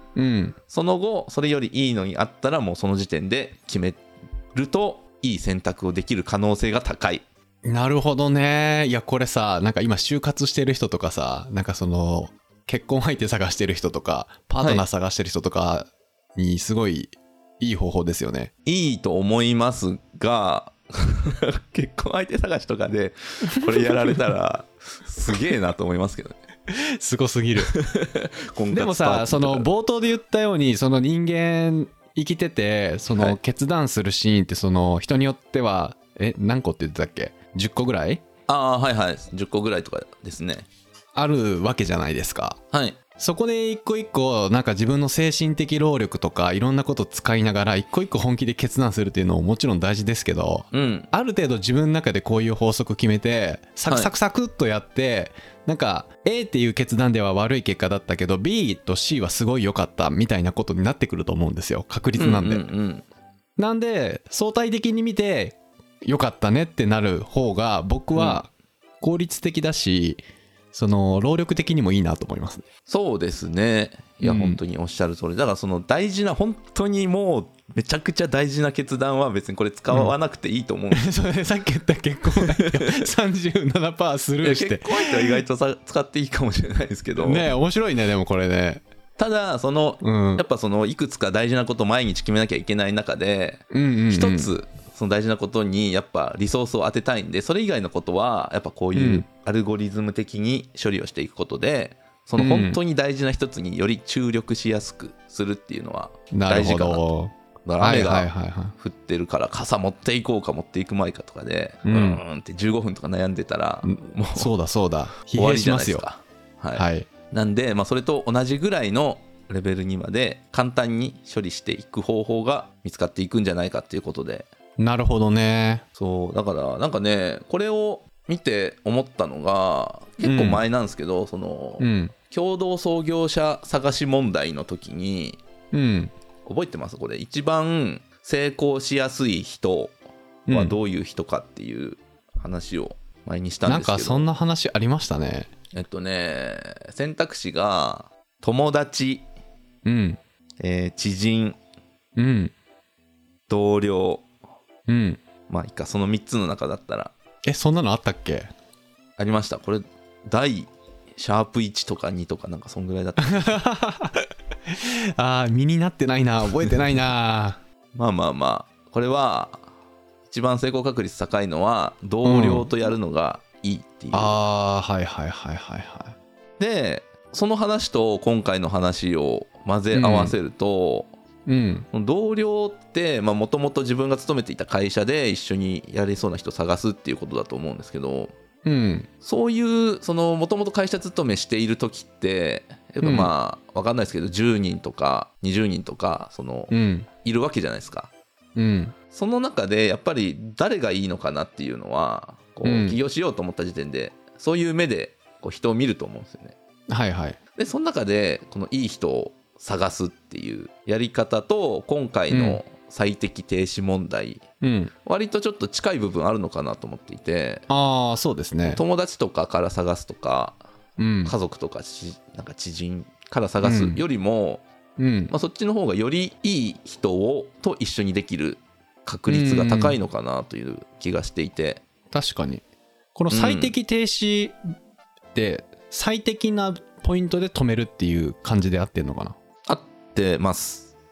うんその後それよりいいのにあったらもうその時点で決めるといい選択をできる可能性が高いなるほどね。いや、これさ、なんか今、就活してる人とかさ、なんかその、結婚相手探してる人とか、パートナー探してる人とかに、すごいいい方法ですよね。いいと思いますが 結婚相手探しとかでこれやられたらすげえなと思いますけどねすごすぎる。婚活でパーもティーとさ、かその、冒頭で言ったように、その人間、生きてて、そはの、い決断するシーンって、その、人によっては、え、何個って言ってたっけ ?10 個ぐらいああはいはい10個ぐらいとかですねあるわけじゃないですか。はいそこで一個一個なんか自分の精神的労力とかいろんなことを使いながら一個一個本気で決断するっていうのももちろん大事ですけどうんある程度自分の中でこういう法則決めてサクサクサクっとやってなんか A っていう決断では悪い結果だったけど B と C はすごい良かったみたいなことになってくると思うんですよ確率なんうんで。うんなんで相対的に見て良かったねってなる方が僕は効率的だしその労力的にもいいなと思います。そうですねいや、うん本当におっしゃる通りだからその大事な本当にもうめちゃくちゃ大事な決断は別にこれ使わなくていいと思うんですよ それさっき言った結婚 相手を37%ス ルーし結て構相手は意外とさ 使っていいかもしれないですけど、ねえ面白いねでもこれねただその、うんやっぱそのいくつか大事なことを毎日決めなきゃいけない中でうんうんうん一、つその大事なことにやっぱリソースを当てたいんでそれ以外のことはやっぱこういううんアルゴリズム的に処理をしていくことでその本当に大事な一つにより注力しやすくするっていうのはなる大事ほかなと。どだからはい雨はいがはいは降ってるから傘持っていこうか持っていくまいかとかでううんーんって15分とか悩んでたらうんもういそうだそうだ疲終わ弊りしじゃまないですすよか。はいはいなんで、まあ、それと同じぐらいのレベルにまで簡単に処理していく方法が見つかっていくんじゃないかっていうことでなるほどねそうだからなんかねこれを見て思ったのが結構前なんですけど、その、うん共同創業者探し問題の時にうん覚えてますこれ一番成功しやすい人はどういう人かっていう話を前にしたんなですんけど、かそんな話ありましたねえっとね選択肢が友達、うんえー知人うん同僚うんまあいいかその3つの中だったらえそんなのあったっけありましたこれ第シャープ1とか2とかなんかそんぐらいだったあー身になってないな覚えてないなまあまあまあこれは一番成功確率高いのは同僚とやるのがいいっていう、 あーはいはいはいはいはでその話と今回の話を混ぜ合わせると、いうん同僚ってもともと自分が勤めていた会社で一緒にやれそうな人探すっていうことだと思うんですけどうんそういうそのもともと会社勤めしている時ってやっぱまあ、わかんないですけど10人とか20人とかその、うんいるわけじゃないですかうんその中でやっぱり誰がいいのかなっていうのはこううん起業しようと思った時点で、そういう目でこう人を見ると思うんですよねはいはいでその中でこのいい人を探すっていうやり方と今回の最適停止問題、うん割とちょっと近い部分あるのかなと思っていてああそうですね友達とかから探すとかうん家族とかしなんか知人から探すよりも、うんまあ、そっちの方がよりいい人をと一緒にできる確率が高いのかなという気がしていて、確かにこの最適停止って最適なポイントで止めるっていう感じで合ってんのかな合ってます